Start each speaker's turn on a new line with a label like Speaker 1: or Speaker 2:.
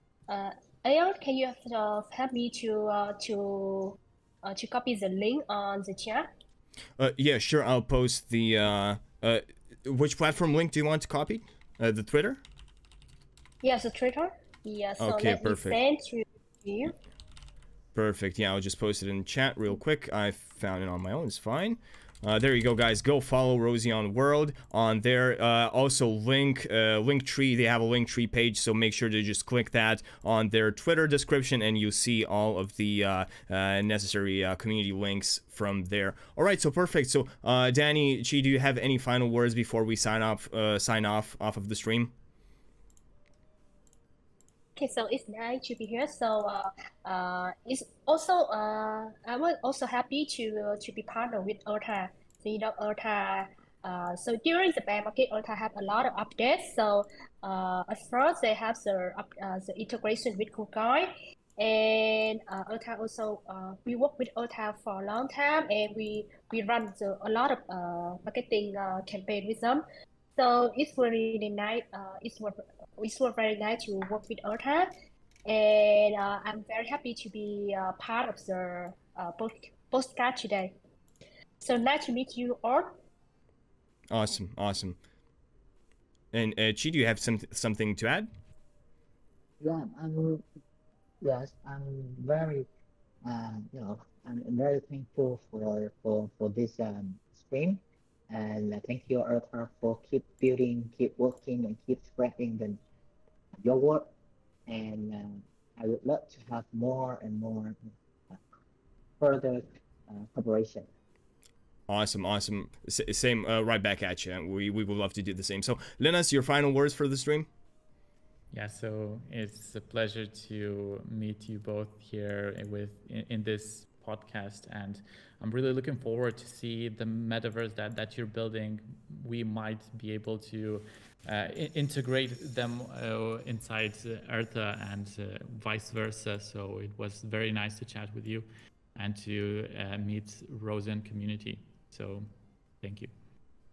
Speaker 1: uh, Ayon, can you uh, help me to uh, to uh, to copy the link on the chat?
Speaker 2: Uh, yeah, sure. I'll post the. Uh, uh, which platform link do you want copied? Uh, the Twitter.
Speaker 1: Yes, the Twitter. Yeah. So
Speaker 2: Okay, perfect.
Speaker 1: me send to you.
Speaker 2: Perfect. Yeah, I'll just post it in chat real quick. I found it on my own. It's fine. Uh, there you go, guys. Go follow Roseon World on there. Uh, also, link uh, Linktree. They have a link tree page, so make sure to just click that on their Twitter description, and you'll see all of the uh, uh, necessary uh, community links from there. All right, so perfect. So, Danie, Tri, do you have any final words before we sign off? Sign off off of the stream.
Speaker 1: Okay, so it's nice to be here. So uh, uh, it's also uh, I was also happy to to be partnered with Ertha. So you know Ertha. Uh, so during the bear market, Ertha have a lot of updates. So uh, at first they have the uh, the integration with KuCoin, and uh, Ertha also uh, we work with Ertha for a long time, and we we run the, a lot of uh, marketing uh, campaign with them. So it's really nice. Uh, it's worth it's was very nice to work with Ertha, and uh, I'm very happy to be uh, part of the uh, post postcard today. So nice to meet you all.
Speaker 2: Awesome, awesome. And uh, Tri, do you have some something to add?
Speaker 3: Yeah, I'm, yes, I'm very, um, you know, I'm very thankful for for for this um stream, and thank you, Ertha, for keep building, keep working, and keep spreading the your work. And uh, I would love to have more and more uh, further uh, cooperation.
Speaker 2: Awesome, awesome. S- same, uh, right back at you. We we would love to do the same. So, Linus, your final words for the stream?
Speaker 4: Yeah, so it's a pleasure to meet you both here with in, in this podcast, and I'm really looking forward to see the metaverse that that you're building. We might be able to uh, integrate them uh, inside uh, and uh, vice versa. So it was very nice to chat with you and to uh, meet Roseon community. So thank you.